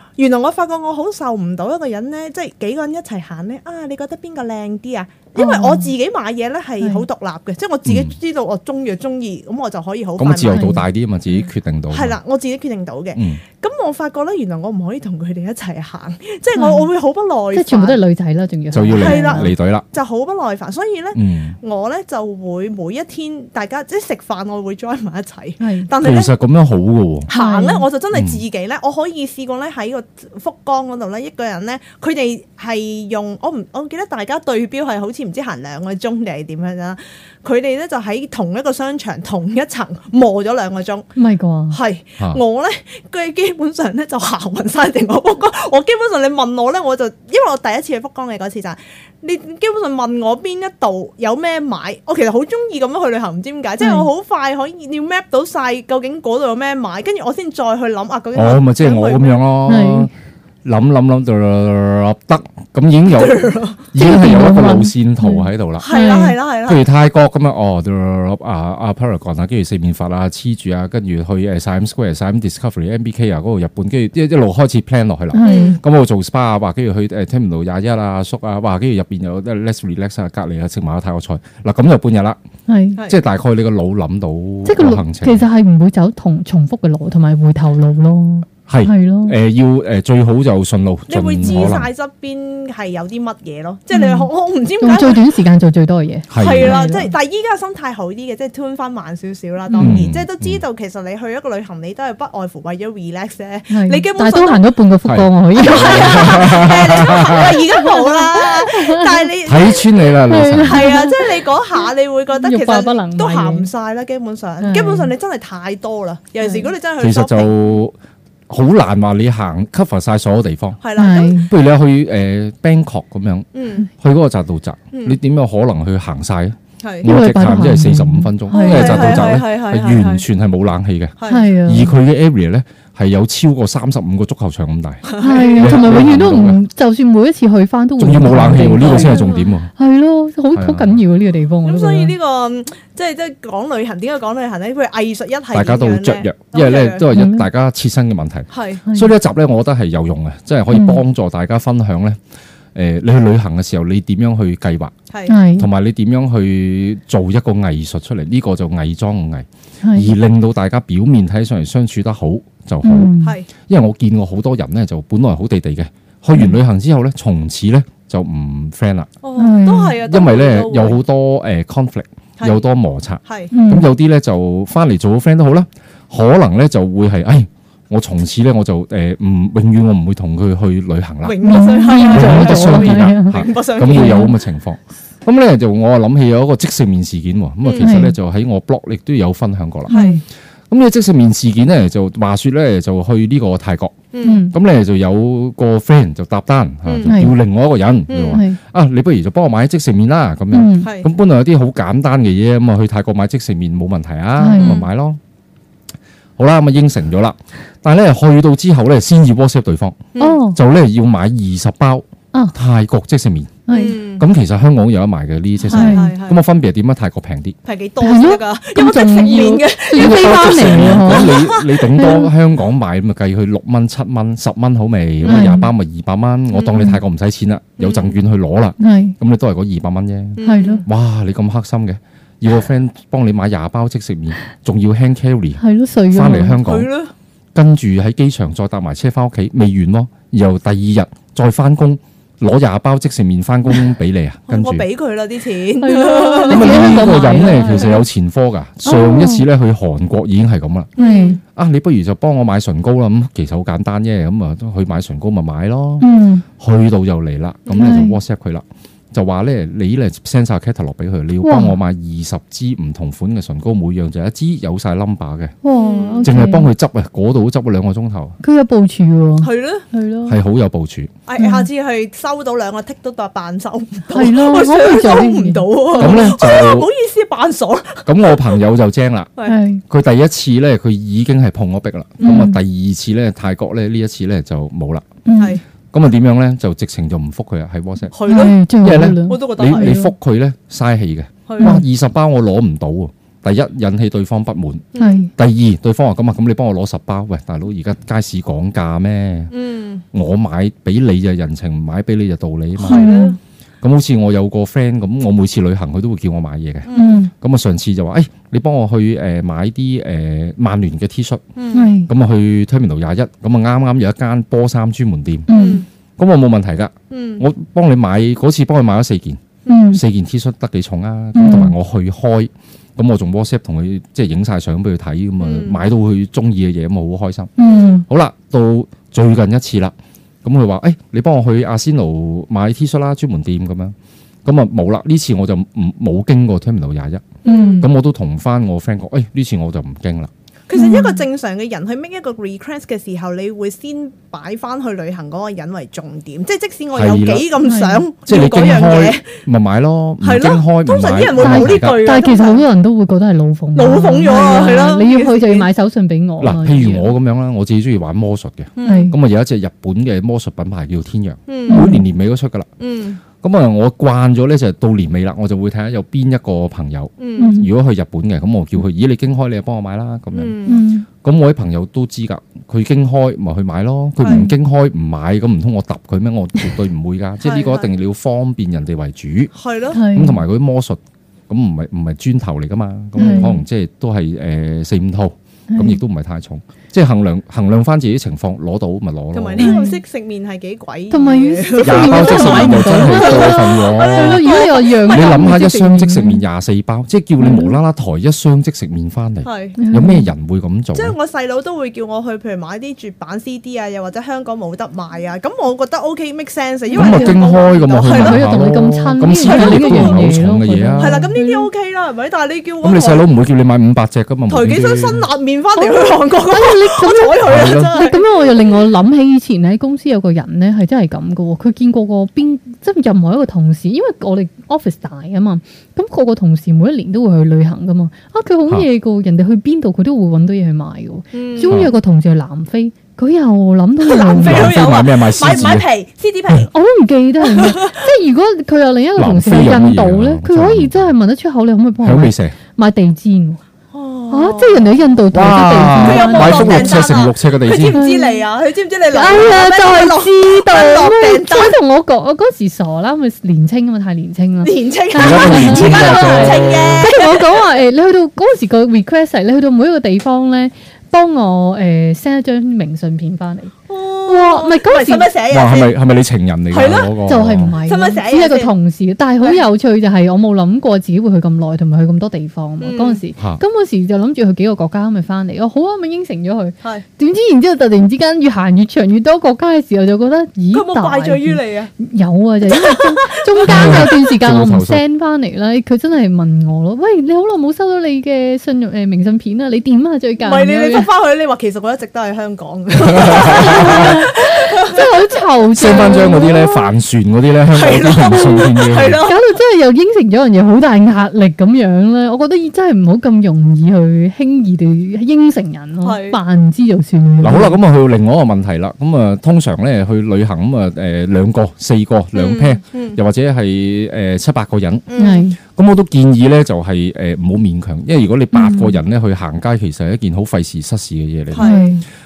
原來我發覺我好受唔到一個人咧，即係幾個人一齊行咧啊！你覺得邊個靚啲啊？因為我自己買嘢咧係好獨立嘅，即係我自己知道我中意就中意，咁我就可以好快咁啊，自由買。嗯度大啲啊嘛，自己決定到。係，啦，我自己決定到嘅。嗯，咁咁我發覺咧，原來我唔可以同佢哋一齊行，即係我我會好不耐煩，即係全部都係女仔啦，仲要就要係啦離離隊啦。就好不耐煩。所以咧，嗯，我咧就會每一天大家即係食飯，我會 join 埋一齊。係但其係咧實咁樣好嘅喎。行咧，係我就真係自己咧，我可以試過咧喺個福江嗰度咧，一個人咧，佢哋係用我唔我記得大家對標係好似唔知行兩個鐘定係點樣啦。佢哋咧就喺同一個商場同一層磨咗兩個鐘，唔係啩？係。嚇我咧，佢基本上咧就行暈晒成個福岡。我基本上你問我咧，我就因為我第一次去福岡嘅嗰次就係你基本上問我邊一度有咩買，我其實好中意咁樣去旅行，唔知點解，即係嗯我好快可以要 map 到晒究竟嗰度有咩買，跟住我先再去諗啊究竟哦，咪即係我咁想去邊。樣咯係，諗諗諗到得，咁已 經有已經係有一個路線圖喺度啦。係啦係啦係譬啦，如泰國咁樣，啊哦，啊啊 Paragon 啊，跟住四面佛啊，黐住啊，跟住去誒 Siam Square、Siam Discovery、MBK 啊嗰度日本，跟住一一路開始 plan 落去啦。係咁我做 SPA 啊，話跟住去誒 Terminal 廿一啊，叔啊，哇，跟住入邊有 Let's Relax 啊，隔離啊，食埋個泰國菜。嗱，咁就半日啦，係。係即係大概你個腦諗到即係個個路行其實程係唔會走同重複嘅路，同埋回頭路咯，係係咯，誒要誒最好就順路，你會知盡可能晒側邊係有啲乜嘢咯，即係你嗯我我唔知點用解最短時間做最多嘅嘢，啊係係啦，啦即係但係依家心態好啲嘅，即係 turn 翻慢少少啦。當然，嗯即係都知道其實你去一個旅行，你都係不外乎為咗 relax 啫。係你基本但上係都行咗半個福岡，我 可以誒你都而家冇啦，但 係你。睇穿你啦，老實。係啊，即係你嗰下，你會覺得其欲罷不能實都行唔晒啦，基本上，嗯基本上你真係太多啦。尤其是如果你真係嗯去其實 shopping，就好難話你行 cover 晒所有地方。係啦，咁係不如你去誒、呃 Bangkok 咁樣，嗯去嗰個匝道闸，嗯你點有可能去行晒咧？係因為我直行即係四十五擺分鐘，到因為匝道係闸咧係係係係完全係冇冷氣嘅，係係而啊，佢嘅 area 咧係有超過三十五個足球場 咁大，係啊，同埋永遠都唔，就算每一次去翻都會仲要冇冷氣喎，呢個先係仲重點喎。係咯，好係啊好緊要啊呢個地方，我咁都所以覺得呢個即係即係講旅行，點解講旅行咧？譬如藝術一係大家都好點樣雀呢躍，因為咧都啊都係嗯大家切身嘅問題。係係所以呢一集咧，我覺得係有用嘅，即係可以嗯幫助大家分享咧。誒、你去旅行嘅時候，你點樣去計劃，係係同埋你點樣去做一個藝術出嚟？呢、個就偽裝嘅藝，而係令到大家表面睇上嚟相處得好就好。嗯係因為我見過好多人咧，就本來好地地嘅，去完旅行之後咧，從此咧就唔 friend 啦，哦，係都係啊，因為咧都會有好多誒、conflict，係有好多摩擦。係嗯咁有啲咧就翻嚟做好 friend 都好啦，可能咧就會係，唉，我從此咧我就誒唔、永遠我唔會同佢去旅行啦，永不相嗯永做遠咗都相見啦，嚇永不相咁見會有咁嘅情況。咁咧就我諗起有一個即食面事件喎，咁啊其實咧嗯就喺我 blog 亦都有分享過啦。係咁呢個即食面事件咧就話說咧就去呢個泰國，嗯嗯咁咧就有個 friend 就搭單嚇，嗯就叫另外一個人，佢話嗯係啊你不如就幫我買即食面啦咁樣。嗯係咁本來有啲好簡單嘅嘢，咁啊去泰國買即食麵冇問題啊，係咁咪買咯。好啦，咁啊應承咗啦。但係咧去到之後咧，先要 WhatsApp 對方，Ừ. 哦就咧要買二十包啊泰國即食麵。Ừ. 係嗯咁其實香港有得賣嘅呢啲即食麵，係咁我分別係點啊？泰國平啲，係幾多先得㗎？有冇即食麵嘅？仲要飛翻嚟啊！咁你你頂多香港買咁啊計佢六蚊、七蚊、十蚊好未？咁啊係廿包咪二百蚊，我嗯當你泰國唔使錢啦，有贈券去攞啦，係咁你都係嗰二百蚊啫。係咯哇！你咁黑心嘅，要 個 friend 幫你買廿包即食麵，仲要 hand carry 係咯，碎咗翻嚟香佢港，咯，跟住喺機場再搭埋車翻屋企，未完喎。由第二日再翻工，攞廿包即食麵翻工俾你啊！跟住 我俾佢啦啲錢，係咯，你咁自己啊呢香港個人咧，買 啦其實有前科哦㗎。上一次咧去韓國已經係咁啦。係啊，你不如就幫我買唇膏啦。咁其實好簡單啫，咁啊都去買唇膏咪買咯。嗯去到又嚟啦，咁咧係就 WhatsApp 佢啦，就話咧你咧 send 晒 catalog 俾佢，你要幫我買二十支唔同款嘅唇膏，每樣就一支，有晒 number 嘅，哇，嗯 OK 哦淨係幫佢執啊，嗰度都執咗兩個鐘頭，佢有部署喎，係咯。係咯，係好有部 署。誒，下次去收到兩個剔都當扮收唔到，係咯我我都想會做收呢唔件到啊！咁咧唔好就意思，扮傻啦。咁，我朋友就精啦。係佢第一次咧，佢已經係碰咗壁啦。咁啊、第二次咧，泰國咧呢一次咧就冇啦。嗯係咁啊點樣咧？就直情就唔覆佢啦，啊喺 WhatsApp。去咯，係最因好為啦咧，我都覺得你係你覆佢咧嘥氣嘅。嗯去哇！咯，二十包我攞唔到喎，第一引起對方不滿，係第二對方話咁啊，咁你幫我攞十包。喂，大佬而家街市講價咩？嗯， 我買俾你就人情，唔買俾你就道理啊嘛。係啊，咁好似我有個 friend 咁，我每次旅行佢都會叫我買嘢嘅。嗯，咁啊，上次就話：，誒、你幫我去誒、呃、買啲誒、呃曼聯嘅 T 恤。嗯系，咁啊，去 Terminal 廿一，咁啊，啱啱有一間波衫專門店。Ừ. 嗯咁我冇問題㗎，嗯我幫你買嗰次幫佢買咗四件，嗯四件 T 恤得幾重啊？嗯咁同埋我去開，咁我仲 WhatsApp 同佢即係影晒相俾佢睇，咁啊嗯買到佢中意嘅嘢，咁啊好開心。嗯好啦，到最近一次啦，咁佢話：，誒、你幫我去阿仙奴買 T 恤啦，專門店咁樣。咁啊冇啦，呢次我就唔冇經過 Terminal 廿一，嗯，咁我都同翻我 friend 講：，誒、哎呢次我就唔經啦。其實一個正常嘅人去 make 一個 request 嘅時候，你會先擺翻去旅行嗰個人為重點，即係即使我有幾咁想即係要你經嗰樣嘢開，咪買咯，唔經係咯開唔買。通常啲人會冇呢句㗎。但系其實好多人都會覺得係老奉，老奉咗啊係係咯你要去就要買手信俾哦我啊。嗱，譬如我咁樣啦，我自己中意玩魔術嘅，嗯咁啊有一隻日本嘅魔術品牌叫天陽，嗯每年年尾都出噶啦。嗯咁啊，我慣咗咧就係到年尾啦，我就會睇下有邊一個朋友，嗯嗯如果去日本嘅，咁我叫佢，咦你經開你就幫我買啦咁樣。嗯嗯咁我啲朋友都知㗎，佢經開咪去買咯，佢係唔經開唔買，咁唔通我揼佢咩？我絕對唔會㗎，即係呢個一定你要方便人哋為主。係咯，係咁同埋佢啲魔術咁唔係唔係磚頭嚟㗎嘛，咁係可能即係都係誒四五套。係咁亦都唔係太重，即係衡量衡量翻自己情況，攞到咪攞同埋咯。呢個識食面係幾鬼，同埋要食廿包即食麵就真係多份喎。係咯，如果有樣你諗下一箱即即食麵，廿四包，即係叫你無啦啦抬一箱即食麵翻嚟，係。嗯有咩人會咁做即咧？係我細佬都會叫我去，譬如買啲絕版 CD 啊，又或者香港冇得賣啊。咁我覺得 OK make sense，因咁為咪經開咁咪去係咯買佢下又同咯。你咁親咁先得你都唔係好重嘅嘢啊。係啦，咁呢啲 OK 啦，係咪？但係你叫我咁你細佬唔會叫你買五百隻㗎嘛？抬幾箱辛辣麵翻嚟去 韓國，但係哎你咁樣 我睬佢啊！真係你。咁樣我又令我諗起以前喺公司有個人咧係真係咁嘅喎，佢見過個邊即係任何一個同事，因為我哋 office 大啊嘛，咁個個同事每一年都會去旅行噶嘛，啊佢好嘢嘅喎，人哋去邊度佢都會揾到嘢去買嘅喎。嗯終於有個同事去南非，佢又諗到南非啊南南非買咩？買買獅子買啊。皮獅子皮，我都唔記得係 咩，即係如果佢有另一個同事去南印非有乜嘢度咧啊，佢可以真係問得出口，你可唔可以幫我響買尾蛇，買地氈喎？啊哦，即係人哋喺印度同咗地哇！氈佢有冇啊買落幅六訂單尺啊乘六尺嘅地佢知氈。唔知你啊？佢知唔知你落哎呀，就係知道落訂咩？單佢同我講，我嗰時傻啦，咪年青啊嘛，太年青啦。年青，而家都年青嘅啫嘅，佢同我講話誒，你去到嗰陣時個 request 係你去到每一個地方咧，幫我誒 send 一張明信片翻嚟。哇唔係嗰陣時哦使唔使寫嘢哇，係咪先？係咪你情人嚟㗎？係咯嗰個就係唔係使唔使寫咯？嘢只係一個先同事，但係好有趣就係我冇諗過自己會去咁耐，同埋去咁多地方嘛。嗯嗰陣時，嚇咁嗰時就諗住去幾個國家咁咪翻嚟咯。好啊，咪應承咗佢。係點知然之後突然之間越行越長越多國家嘅時候，就覺得咦，佢有冇怪罪於你啊？有啊，就因為中 中間有段 時間我唔 send 翻嚟啦，佢真係問我咯，喂，你好耐冇收到你嘅信誒明信片啊，你點啊最唔近？係你咁你樣覆翻佢，你話其實我一直都喺香港，真係好惆悵。啊 send 翻張嗰啲咧，帆船嗰啲咧，香港啲明信片係嘅。 搞咯，到真係又應承咗人嘢，好大壓力咁樣咧。我覺得真係唔好咁容易去輕易地應承人咯係，扮唔知就算嗱好啦，咁啊去到另外一個問題啦。咁啊，通常咧去旅行咁啊，誒兩個、四個、兩 pair，嗯又或者係誒七八個人。嗯係咁我都建議咧，就係誒唔好勉強，因為如果你八個人嗯咧去行街，其實係一件好費事失事嘅嘢嚟。係